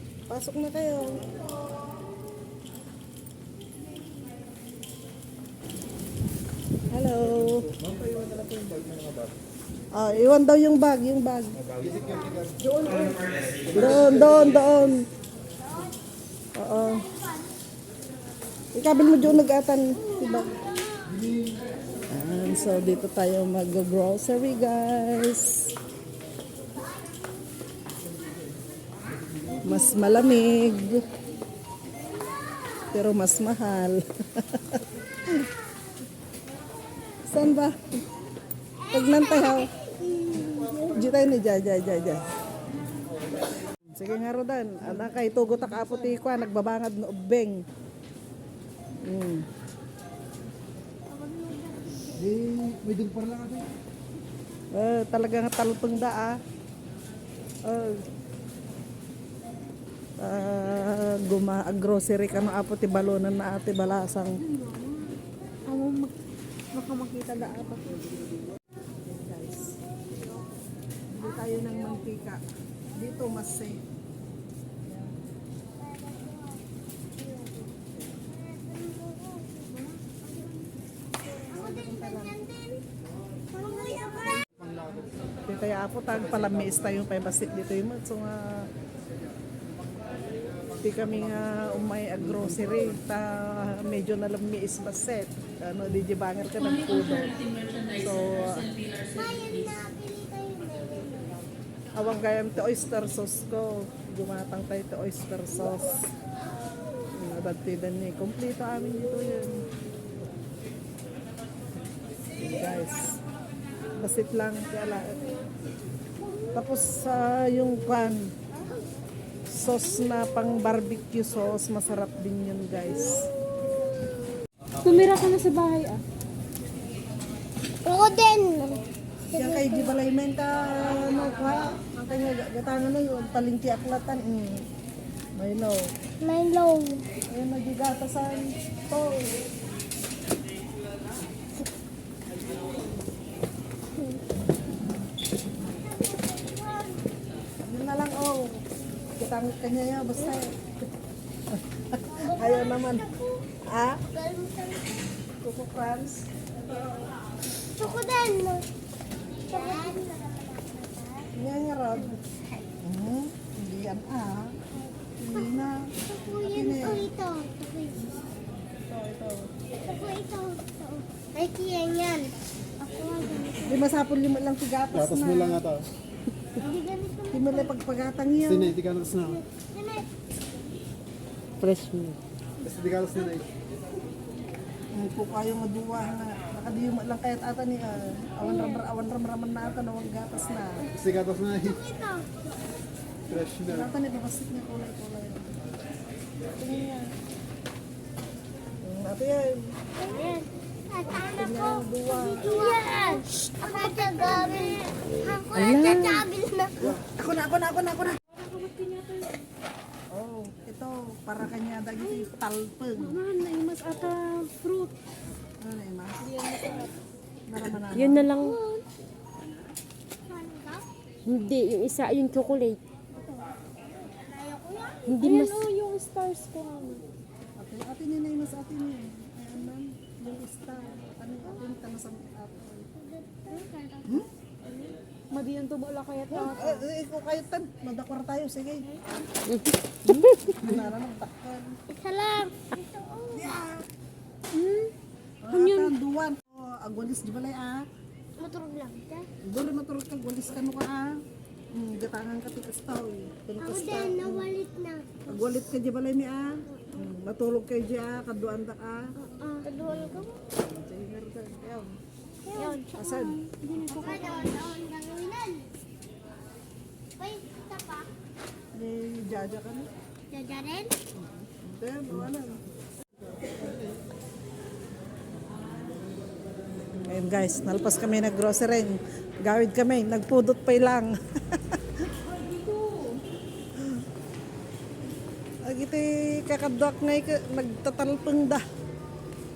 Pasok na kayo. Hello. Ah, iwan daw yung bag, yung bag. Doon, doon, doon, doon. Oo. Ikabil mo doon nag-atan, diba? Ayan, so dito tayo mag-grocery, guys. Mas malamig. Pero mas mahal. Saan ba? Pagnantay ha. Di tayo ni Jaya, Jaya. Sige nga Rodan, anak kay tugot ak aputi ko, nagbabangad no ubeng. Mm. Di, may dun pa lang ate. Eh, talagang talpang da ah. Oh. Ah, guma grocery ka no apo ti balonan na ate balasang. Amo mag baka makita da apa. Guys. Hindi tayo ng mantika. Dito mas safe. Dito tayo apo tag palamis tayo pa basit dito yung mat. So nga di kami nga umay ag grocery ta medyo na lang mi is baset ano di jibangar ka ng pudo so awang gayam ti oyster sauce ko. Gumatang tayo ti oyster sauce. Nabagtidan ni kompleto amin dito yun. Guys. Basit lang kaya tapos sa yung pan sauce na pang barbecue sauce masarap din yun guys Tumira ka na sa bahay ah. Ako din. Yan kay di balay men ka ano ka ang kanya gatangan na yun palingki aklatan mm. Milo May low. ayun nagigatasan to yun na lang oh kitang kanya yan basta ayaw naman ah Coco din. Ako din. Yan nga Rod. Hmm, hindi yan ah. Hindi na. Ako yun. Oh, ito. Yun. Ito, ito. Ako ito. Ito. Ay, kiyan yan. Ako nga ganito. Di masapol lima lang tigatas Gatas na. mo lang ata. Hindi mo lang pagpagatang yan. Sine, di gatas na. Fresh mo. Basta di gatas na na eh. Hindi po kayo maduwa na. Nakadiyo mo lang kahit ata ni ah, awan ram awan ram raman na ata nawag gatas na. Basta gatas na eh. Ito. Fresh na. Ata ni babasit niya kulay kulay. Tingnan niya. Ate yan. Ayan. Tingnan duwa. Yan. Ako nagagabi. Ako nagagabi na. Ako na, ako na, ako na, ako na. Oh, ito para kanya dagi talpeg. Man, naimas ata fruit. Ano na ima? Naraman na. Yun na lang. Hindi, yung isa, yung chocolate. Hindi mas... oh, yung stars ko. Ate, ate ni na mas ate ni. Ayan man, yung star. Ano yung tanong sa ate. Madiyan to bala kaya ta. Eh, ikaw kayo tan. Madakwar tayo, sige. Nara magtakpan. Isa lang. Ano duwan. Oh, agwalis di balay ah. Maturog lang. ka? Dole maturog ka, gwalis ka no ka ah. Hmm, gatangan ka tikas tao. Ako din, nawalit na. Agwalit ka di balay mi ah. Hmm, matulog kayo di ah, kaduan ta ka. Ah, kaduwal ka mo? Sige, meron ka. Ayaw. Yun. Asan? Danginan. Uy, isa pa. Ni Jaja ka na. Jaja rin? Hindi, wala. Ngayon guys, nalpas kami nag grocery. Gawid kami, nagpudot pa lang. Ag iti kakadwak ngay nagtatalpang da. Hmm.